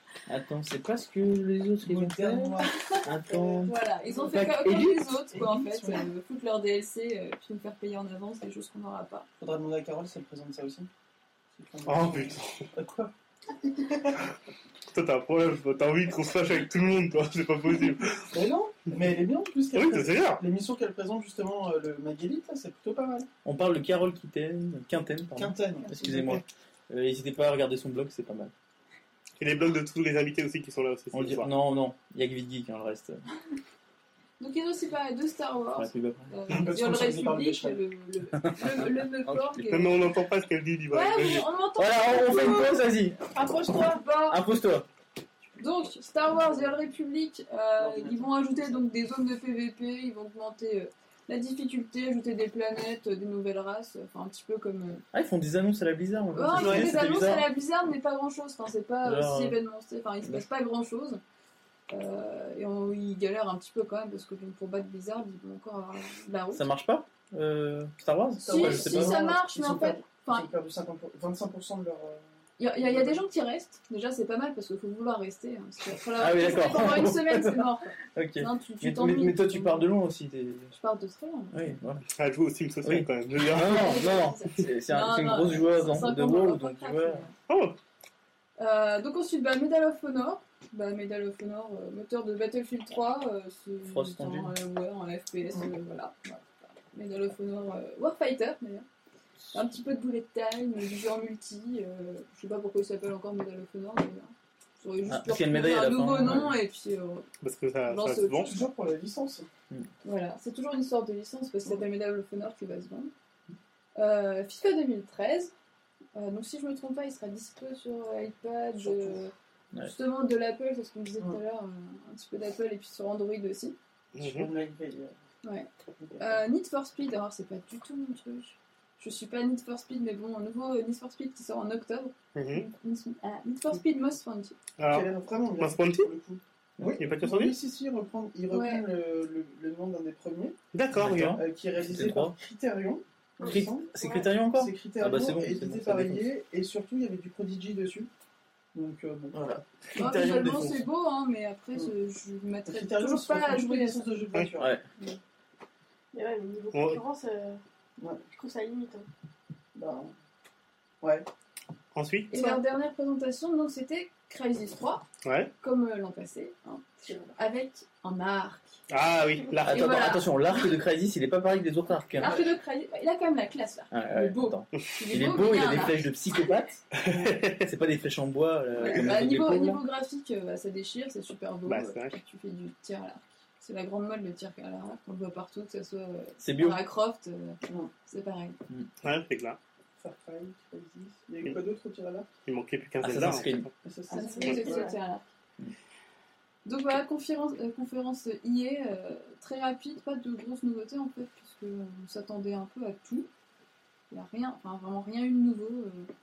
attends, c'est pas ce que les autres ils ont fait. Modern Warfare. Attends, Voilà, ils ont fait Back comme comme les autres, quoi, en Elite, fait. ouais. Euh, foutre leur DLC, euh, puis nous faire payer en avance des choses qu'on n'aura pas. Faudra demander à Carole si elle présente ça aussi. Oh putain, Bah, Quoi toi t'as un problème, toi, t'as envie qu'on se fâche avec tout le monde, toi, c'est pas possible. Mais non, mais elle est bien en plus. qu'elle Ah Oui, ça présente. c'est bien. L'émission qu'elle présente justement, euh, le Magalith, là, c'est plutôt pas mal. on parle de Carole Quinten, Quinten, pardon. Quintaine. Excusez-moi. Euh, N'hésitez pas à regarder son blog, c'est pas mal. Et les blogs de tous les invités aussi qui sont là aussi. On le ce dit- soir. non, non, il y a que Vite Geek, hein, le reste. Donc ils ont aussi parlé de Star On Wars. la pub après. Euh, Parce Viol qu'on s'en est parlé République, déjà. le, le, le, le Meucor, qui est- Non, mais on n'entend pas ce qu'elle dit, dis Ouais, vous- on m'entend. Voilà, on, on fait une pause, vas-y. Approche-toi. Bon, Impose-toi. donc, Star Wars The Old Republic, euh, Non, mais ils vont ajouter donc des zones de PVP, ils vont augmenter euh, la difficulté, ajouter des planètes, euh, des nouvelles races, euh, enfin un petit peu comme. euh, Ah, ils font des annonces à la Blizzard. moi, je ouais, pensais on fait que Oh, des c'était annonces bizarre. à la Blizzard, mais pas grand chose. Enfin, c'est pas euh, Genre, si euh, événementiel, enfin, il se passe pas grand chose. et on, ils galèrent un petit peu quand même parce que donc, pour battre Blizzard, ils vont encore avoir de la route. Ça marche pas euh, Star Wars Si, Ouais, je sais si, pas. ça marche, Ils mais sont en fait, pas- enfin, Ils ont perdu 50 25% de leur. euh, Il y, a- il y a- il y a des gens qui restent, déjà c'est pas mal parce qu'il faut vouloir rester. hein, parce que faut la- Ah oui, rester d'accord. Pendant une semaine, c'est mort. quoi. Ok. Non, tu, tu Mais, mais- t'ennuies. mais toi, tu pars de loin aussi. t'es- Je pars de très loin. Oui, voilà. Elle joue au Sims Social Oui. quand même. Je veux dire. Non, non, non. C'est c'est un- c'est une grosse joueuse hein, de WoW, donc tu vois. Oh, Euh, donc ensuite, bah, Medal of Honor. Bah, Medal of Honor, euh, moteur de Battlefield 3. euh, c'est- Frost en, Engine. euh, ouais, en FPS, euh, voilà. voilà. Medal of Honor euh, Warfighter, d'ailleurs. Un petit peu de bullet time, du jeu en multi. euh, je sais pas pourquoi il s'appelle encore Medal of Honor, d'ailleurs. Ça aurait juste Ah, parce leur qu'il y a une trouver médaille à la un nouveau fin, nom et puis euh, parce que ça, Non, ça c'est se autre vend. Toujours pour la licence. Voilà, c'est toujours une histoire de licence parce que ça s'appelle Medal of Honor qui va se vendre. Euh, FIFA 2013, euh, donc si je me trompe pas, il sera dispo sur euh, iPad, Surtout. euh, Ouais. justement de l'Apple, c'est ce qu'on disait tout à Ouais. l'heure, euh, un petit peu d'Apple et puis sur Android aussi. Je Mhm. Ouais. Euh, Need for Speed, alors c'est pas du tout mon truc. Je suis pas Need for Speed, mais bon, un nouveau euh, Need for Speed qui sort en octobre. Mhm. Need ah, Need for Speed Most Wanted. Alors, Qui a l'air vraiment bien, Mass Bounty pour le coup. Oui. il est pas que Oui, sorti si, si, ils reprennent, ils Ouais. reprennent le, le, le nom d'un des premiers, D'accord, hein. regarde. euh, qui est réalisé C'était par trois. Criterion. il me Crit- semble. C'est Ouais. Criterion encore C'est Criterion, Ah bah c'est bon, c'est édité bon, ça par défonce. EA, et surtout il y avait du Prodigy dessus. Donc euh, Ah. bon, voilà. Alors, Criterion Visuellement, défonce. c'est beau, hein, mais après, Mm. je, je m'attrape Criterion, toujours ils pas font à toujours des jouer à ça. licences de jeux de voiture. Ouais. Mais ouais, mais niveau Ouais. concurrence, euh, Ouais. je trouve ça limite. hein. Bah, ouais. Ensuite, Et leur dernière présentation, donc c'était Crisis 3, ouais. comme euh, l'an passé, hein, avec un arc. Ah oui, là. Attends, voilà. Attention, l'arc de Crisis, il est pas pareil que les autres arcs. hein. Arc de Crisis, il a quand même la classe là. Ouais, il est ouais, beau. attends. Il Il est mais beau, il a un des arc. flèches de psychopathe. c'est pas des flèches en bois. euh, Ouais, comme bah, les autres niveau, des pauvres. niveau graphique, euh, bah, ça déchire, c'est super beau. Bah, euh, c'est vrai. tu fais du tir à l'arc. C'est la grande mode le tir à l'arc, on le voit partout, que ce soit euh, C'est bio. Lara Croft, euh, Ouais. c'est pareil. Ouais, c'est que là. Far Cry, Crysis. Il y avait quoi d'autre au tir à l'arc Il manquait plus qu'un Zelda. Assassin's hein. Creed. Ah, Assassin's c'est Creed, vrai que c'est voilà. le tir à l'arc. Mm. Donc voilà, conférence, euh, conférence IE, euh, très rapide, pas de grosses nouveautés en fait, Mm. puisque on s'attendait un peu à tout. Il n'y a rien, enfin vraiment rien eu de nouveau.